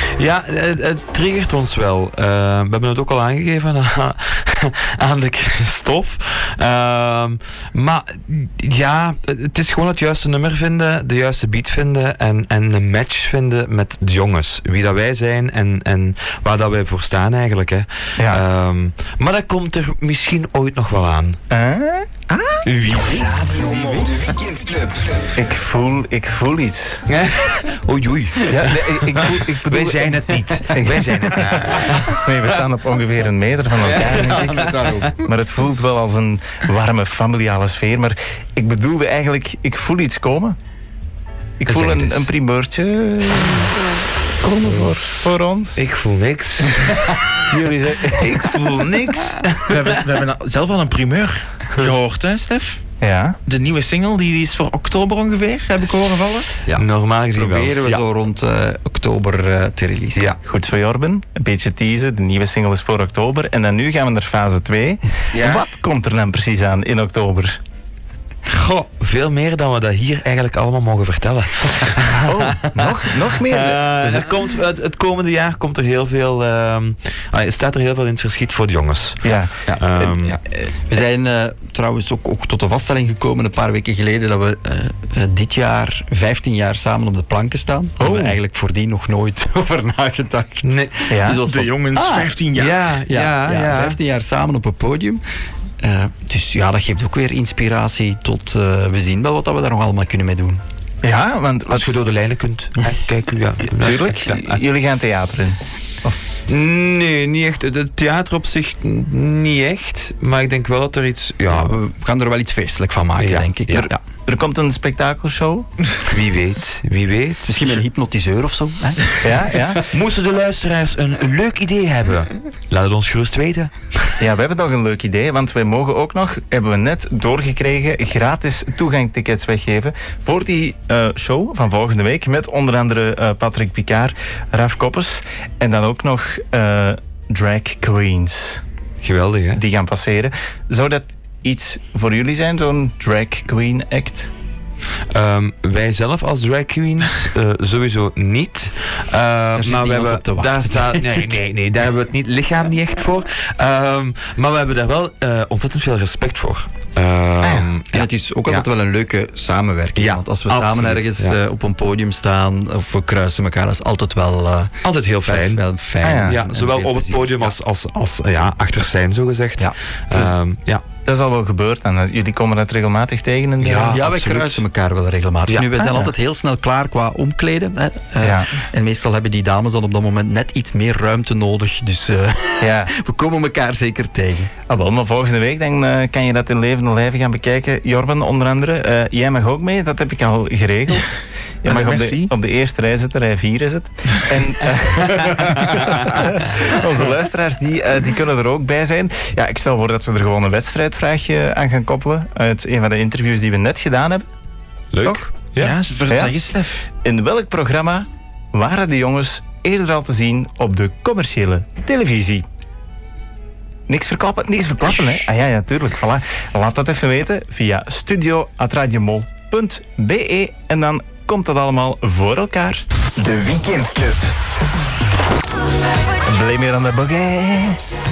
Ja, het, het triggert ons wel. Eh, we hebben het ook al aangegeven aan, aan de stof. maar ja, het is gewoon het juiste nummer vinden, de juiste beat vinden en, en een match vinden met de jongens. Wie dat wij zijn en, en waar dat wij voor staan eigenlijk. Hè. Ehm, maar dat komt er misschien ooit nog wel aan. Wie weet. Radio Mol, de weekendclub. Ik voel, ik voel iets. Oei, oei. Ja, nee, ik, ik, voel- ik bedoel, Wij zijn het niet. Ik- Wij zijn het niet. Nee, we staan op ongeveer een meter van elkaar. denk ik. Maar het voelt wel als een warme familiale sfeer. Maar ik bedoelde eigenlijk, ik voel iets komen. Ik Zeg voel het een, eens. een primeurtje komen voor, voor ons. Ik voel niks. Jullie zeggen, ik voel niks. We hebben, we hebben al- zelf al een primeur gehoord, hè, Stef? Ja. De nieuwe single die die is voor oktober ongeveer, heb ik horen vallen. Ja. Normaal gezien wel. Proberen we Ja. zo rond eh, oktober eh, te releasen. Ja. Goed voor Jorben, een beetje teasen. De nieuwe single is voor oktober. En dan nu gaan we naar fase 2. Wat komt er dan precies aan in oktober? Goh, veel meer dan we dat hier eigenlijk allemaal mogen vertellen. Oh, nog, nog meer? Eh, Dus er komt, het, het komende jaar komt er heel veel, ehm, ah, staat er heel veel in het verschiet voor de jongens. ja. Ehm, Ja. We zijn eh, trouwens ook, ook tot de vaststelling gekomen een paar weken geleden dat we eh, eh, dit jaar 15 jaar samen op de planken staan. Daar hebben we eigenlijk voordien nog nooit over nagedacht. Nee. Ja. Dus dat was De van- jongens, Ah, 15 Ja, jaar. ja, ja. ja, 15 jaar samen op een podium. Eh, dus ja, dat geeft ook weer inspiratie tot eh, we zien wel wat dat we daar nog allemaal kunnen mee doen. ja, want Als je wat- door de lijnen kunt. eh, Kijk, ja. tuurlijk, jullie gaan theater in. Nee, niet echt. Het- Het theater op zich n- niet echt. Maar ik denk wel dat er iets. Ja, Ja, we gaan er wel iets feestelijk van maken, Ja, denk ik. ja. Ja. Er komt een spektakelshow. wie weet. Wie weet. Misschien met een hypnotiseur of zo. Hè? Ja, ja. Moesten de luisteraars een, een leuk idee hebben? Laat het ons gerust weten. Ja, we hebben nog een leuk idee, want wij mogen ook nog, hebben we net doorgekregen, gratis toegangtickets weggeven voor die eh, show van volgende week met onder andere eh, Patrick Picard, Raf Koppers en dan ook nog eh, drag queens Geweldig, hè? die gaan passeren. Zou dat iets voor jullie zijn, zo'n drag queen act? Ehm, wij zelf als drag queens eh, sowieso niet. Eh, maar niemand we hebben, op te wachten. daar staat, nee, nee, nee, daar hebben we het niet, lichaam niet echt voor. Ehm, maar we hebben daar wel eh, ontzettend veel respect voor. Ehm, En ja. het is ook altijd wel een leuke samenwerking. Ja, want als we samen absoluut, ergens ja. eh, op een podium staan of we kruisen elkaar, dat is altijd wel, eh, altijd heel fijn. wel fijn. Ah, ja. Ja, En zowel veel op het plezier. podium als, als, als eh, ja, achter zijn, zo gezegd. Ja. Ehm, ja. Dat is al wel gebeurd en eh, jullie komen dat regelmatig tegen in de Ja. Ja, wij absoluut. kruisen elkaar wel regelmatig. Ja. Nu, wij Ah, zijn ja. altijd heel snel klaar qua omkleden. Hè. Eh, Ja. En meestal hebben die dames dan op dat moment net iets meer ruimte nodig. Dus eh, Ja. we komen elkaar zeker tegen. Ah, wel, maar volgende week dan, eh, kan je dat in levende lijven gaan bekijken. Jorben, onder andere, eh, jij mag ook mee, dat heb ik al geregeld. Jij mag op de, merci. op de eerste rij zitten, rij 4 is het. En eh, onze luisteraars die, eh, die kunnen er ook bij zijn. Ja, ik stel voor dat we er gewoon een wedstrijdvraagje aan gaan koppelen. Uit een van de interviews die we net gedaan hebben. Leuk. Toch? Ja. Ja, ze Ja. zeg eens, Stef. In welk programma waren de jongens eerder al te zien op de commerciële televisie? Niks verklappen, niks verklappen, hè? Ah ja, ja, tuurlijk. Voilà. Laat dat even weten via studio.radiomol.be en dan komt dat allemaal voor elkaar. De weekendclub. Blij meer aan de bogey.